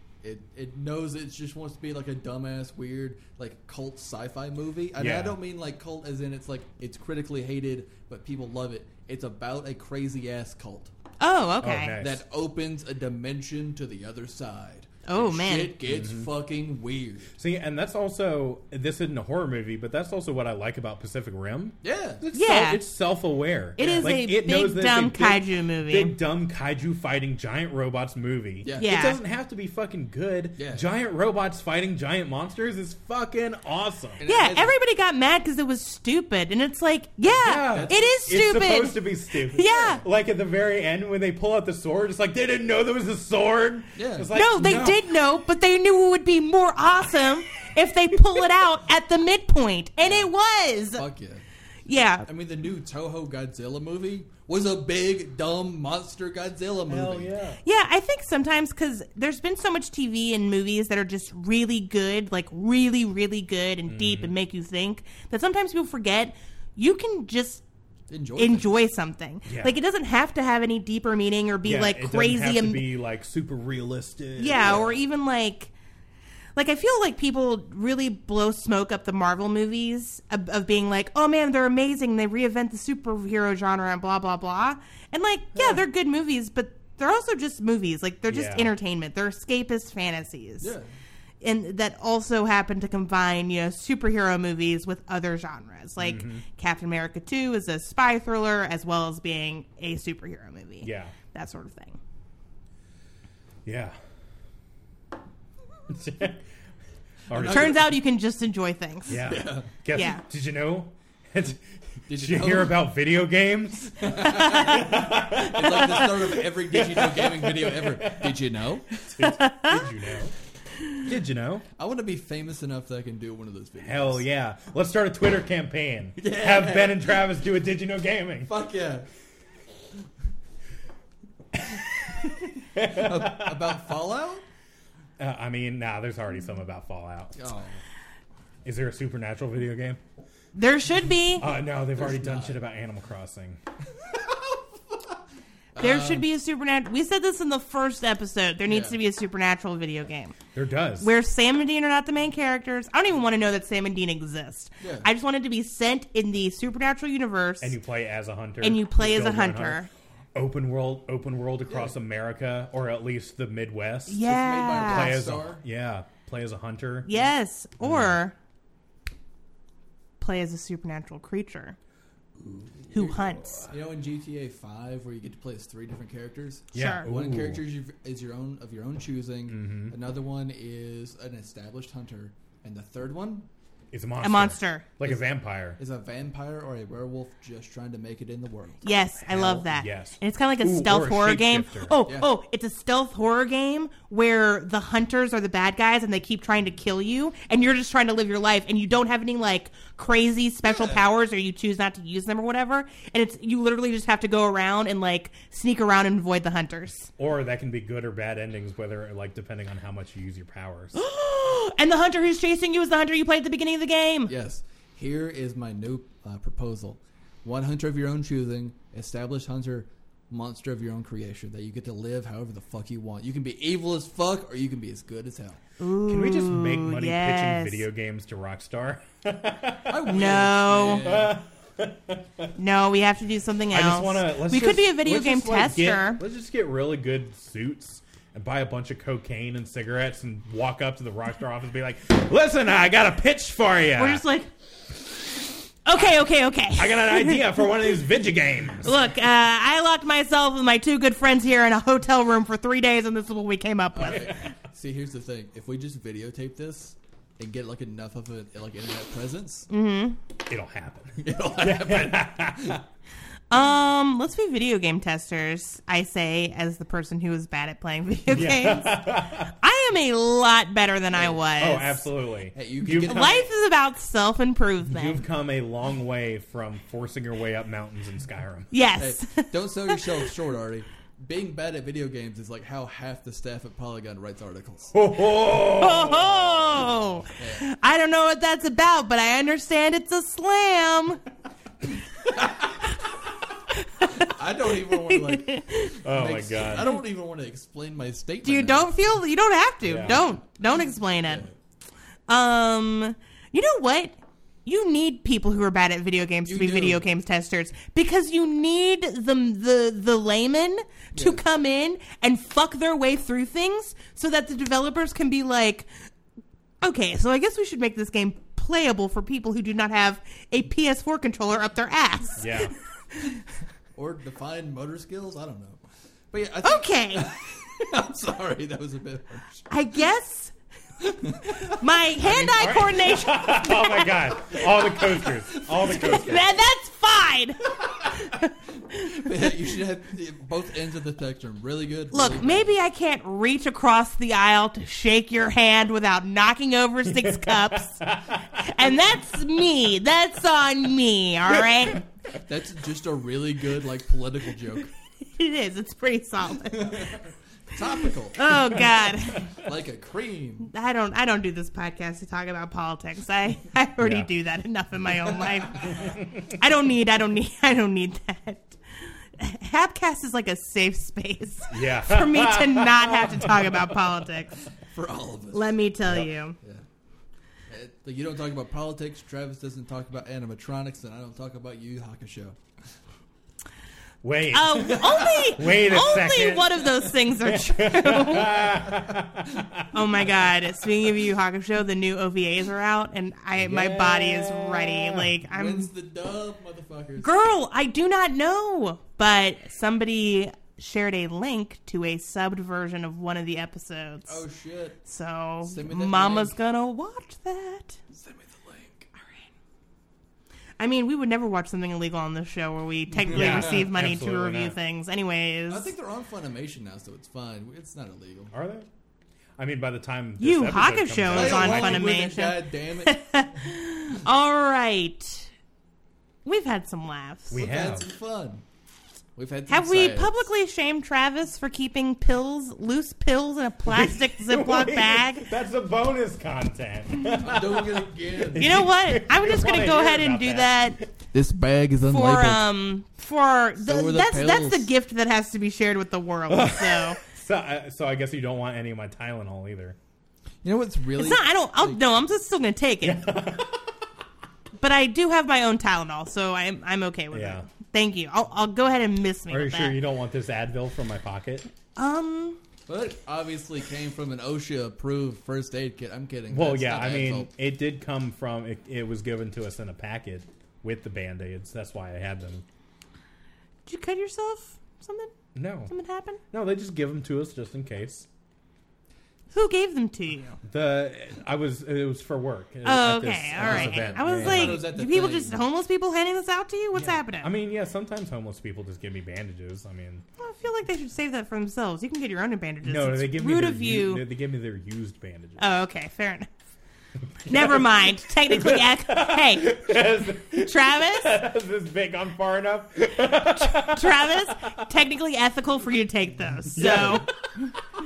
It it knows it just wants to be like a dumbass, weird, like cult sci-fi movie. And Yeah. I don't mean like cult as in it's like it's critically hated, but people love it. It's about a crazy ass cult Oh, okay. nice. that opens a dimension to the other side. Oh, And man. shit gets fucking weird. See, and that's also this isn't a horror movie, but that's also what I like about Pacific Rim. Yeah, It's Yeah. self, it's self-aware. It is Like, a it big, knows that it's a dumb big- kaiju movie. Big dumb kaiju fighting giant robots movie. Yeah. Yeah. It doesn't have to be fucking good. Yeah. Giant robots fighting giant monsters is fucking awesome. And it yeah, has- everybody got mad because it was stupid, and it's like, yeah, it is stupid. It's supposed to be stupid. Yeah. Like at the very end when they pull out the sword, it's like they didn't know there was a sword. Yeah. It's like, no, they did know, but they knew it would be more awesome if they pull it out at the midpoint, and it was. Fuck yeah. Yeah, I mean, the new Toho Godzilla movie was a big dumb monster Godzilla movie. Hell yeah. yeah. I think sometimes because there's been so much TV and movies that are just really good, like really, really good and Mm-hmm. deep, and make you think that sometimes people forget you can just Enjoy. it. enjoy something. Yeah. Like it doesn't have to have any deeper meaning or be Yeah, like it doesn't have crazy to and be like super realistic. yeah, or even like like i feel like people really blow smoke up the marvel movies of, of being like oh man they're amazing they reinvent the superhero genre and blah blah blah and like yeah, they're good movies but they're also just movies like they're just Yeah. entertainment they're escapist fantasies Yeah. and that also happen to combine you know superhero movies with other genres like captain america 2 is a spy thriller as well as being a superhero movie Yeah. that sort of thing Yeah. All right. turns out you can just enjoy things Yeah. Guess, Yeah. Did you know? Did Did you hear about video games? It's like the start of every Did You Know gaming video ever. Did you know? Did you know? Did you know? I want to be famous enough that I can do one of those videos. Hell yeah. Let's start a Twitter campaign. Have Ben and Travis do a Did You Know Gaming. Fuck yeah. Ab- about Fallout? Uh, I mean, nah, there's already some about Fallout. Oh. Is there a supernatural video game? There should be. Uh, no, they've already done shit about Animal Crossing. there should be a supernatural. We said this in the first episode. There needs Yeah. to be a supernatural video game There does. where Sam and Dean are not the main characters. I don't even want to know that Sam and Dean exist. Yeah. I just wanted to be sent in the supernatural universe, and you play as a hunter. and you play as a build your own hunter. Open world, open world across America, or at least the Midwest. Yeah. Play as a, Rockstar. yeah, play as a hunter. Mm. yes, or play as a supernatural creature. who hunts. You know, in GTA Five, where you get to play as three different characters. Yeah. Sure. One Ooh. Mm-hmm. character is your- is your own of your own choosing. Another one is an established hunter, and the third one It's a monster. A monster. Like a vampire. is a vampire or a werewolf just trying to make it in the world. Yes, I love that. yes. And it's kind of like a Ooh, or stealth a horror game. shapeshifter. Oh, Yeah. oh, it's a stealth horror game where the hunters are the bad guys and they keep trying to kill you and you're just trying to live your life and you don't have any like crazy special powers or you choose not to use them or whatever. And it's you literally just have to go around and like sneak around and avoid the hunters. Or that can be good or bad endings, whether like depending on how much you use your powers. And the hunter who's chasing you is the hunter you played at the beginning of the game. Yes. Here is my new uh, proposal: one hunter of your own choosing, established hunter, monster of your own creation that you get to live however the fuck you want. You can be evil as fuck, or you can be as good as hell. can we just make money yes. pitching video games to Rockstar? I will. No. Yeah. No, we have to do something I else. just want to. we could be a video game tester. let's just get really good suits and buy a bunch of cocaine and cigarettes and walk up to the Rockstar office and be like, "Listen, I got a pitch for you. We're just like, okay, okay, I okay. got an idea for one of these video games." Look, uh, I locked myself and my two good friends here in a hotel room for three days, and this is what we came up with. See, here's the thing: if we just videotape this and get like enough of a like internet presence, It'll happen. it'll happen. Um, let's be video game testers. I say, as the person who is bad at playing video games, I am a lot better than I was. Oh, absolutely. Hey, you can You've get- come- Life is about self You've improvement. come a long way from forcing your way up mountains in Skyrim. Hey, Yes. don't sell yourself short, Artie. Being bad at video games is like how half the staff at Polygon writes articles. Oh, I don't know what that's about, but I understand it's a slam. I don't even want to like. Oh my ex- I god. don't even want to explain my statement. you now. don't feel you don't have to Yeah. don't don't explain it um you know what you need people who are bad at video games You to be do. video games testers because you need the the the layman to Yes. come in and fuck their way through things so that the developers can be like okay so i guess we should make this game playable for people who do not have a ps4 controller up their ass Yeah. or define motor skills. I don't know. But yeah, I think, okay I'm sorry, that was a bit harsh. i guess my hand-eye coordination Oh my god. All the coasters. All the coasters. That, that's fine. But yeah, you should have both ends of the spectrum. Really good. really Look, bad. maybe I can't reach across the aisle to shake your hand without knocking over six cups. And that's me. That's on me, all right? that's just a really good like political joke. It is. It's pretty solid. Topical, Oh god. like a cream. I don't I don't do this podcast to talk about politics. I, I already Yeah. do that enough in my own life. I don't need I don't need I don't need that. Hapcast is like a safe space Yeah. for me to not have to talk about politics. for all of us. Let me tell you. yeah. Uh, Like you don't talk about politics. Travis doesn't talk about animatronics, and I don't talk about Yu Yu Hakusho. Wait. Oh, only Wait a only second. one of those things are true. oh my god! Speaking of Yu Yu Hakusho, the new OVAs are out, and I my body is ready. Yeah. Like I'm, When's the dub, motherfuckers? girl, I do not know, but somebody shared a link to a subbed version of one of the episodes. Oh shit! so send me that Mama's link. gonna watch that. Send me the link. I mean, we would never watch something illegal on this show where we technically Yeah, receive money to absolutely review not. things. Anyways, I think they're on Funimation now, so it's fine. It's not illegal. Are they? I mean, by the time this You episode Haka comes Show out- is on Play along with it, Funimation. God damn it! All right. We've had some laughs. We We've had have. some fun. We've had some have we sads. publicly shamed Travis for keeping pills, loose pills in a plastic Ziploc Wait, bag? That's a bonus content. I'm doing it again. You know what? I'm You just going to wanna go hear ahead and about do that. that, This bag is for um for the, So were the that's that's the pills. gift that has to be shared with the world. So so, I, so I guess you don't want any of my Tylenol either. you know what's really? it's not. I don't. I'll, no, I'm just still going to take it. But I do have my own Tylenol, so I'm I'm okay with Yeah. it. Thank you. I'll, I'll go ahead and miss me. Are you with sure that. you don't want this Advil from my pocket? Um. But obviously came from an OSHA-approved first aid kit. I'm kidding. Well, That's yeah. not I mean, Advil. it did come from. It, it was given to us in a packet. with the band aids. That's why I had them. Did you cut yourself? Something? No, Something happened? no, they just give them to us just in case. Who gave them to you? The I was it was for work. at Oh, this- okay, at all this right. event. I was Yeah. it was at like, the you people thing. just homeless people handing this out to you? What's Yeah. happening? I mean, yeah, sometimes homeless people just give me bandages. I mean, I feel like they should save that for themselves. You can get your own bandages. no, It's they give me rude their of u- you. they- they give me their used bandages. Oh, okay, fair enough. Never mind. Technically, ac- hey, Travis, Is this big on far enough? Travis, technically ethical for you to take those, so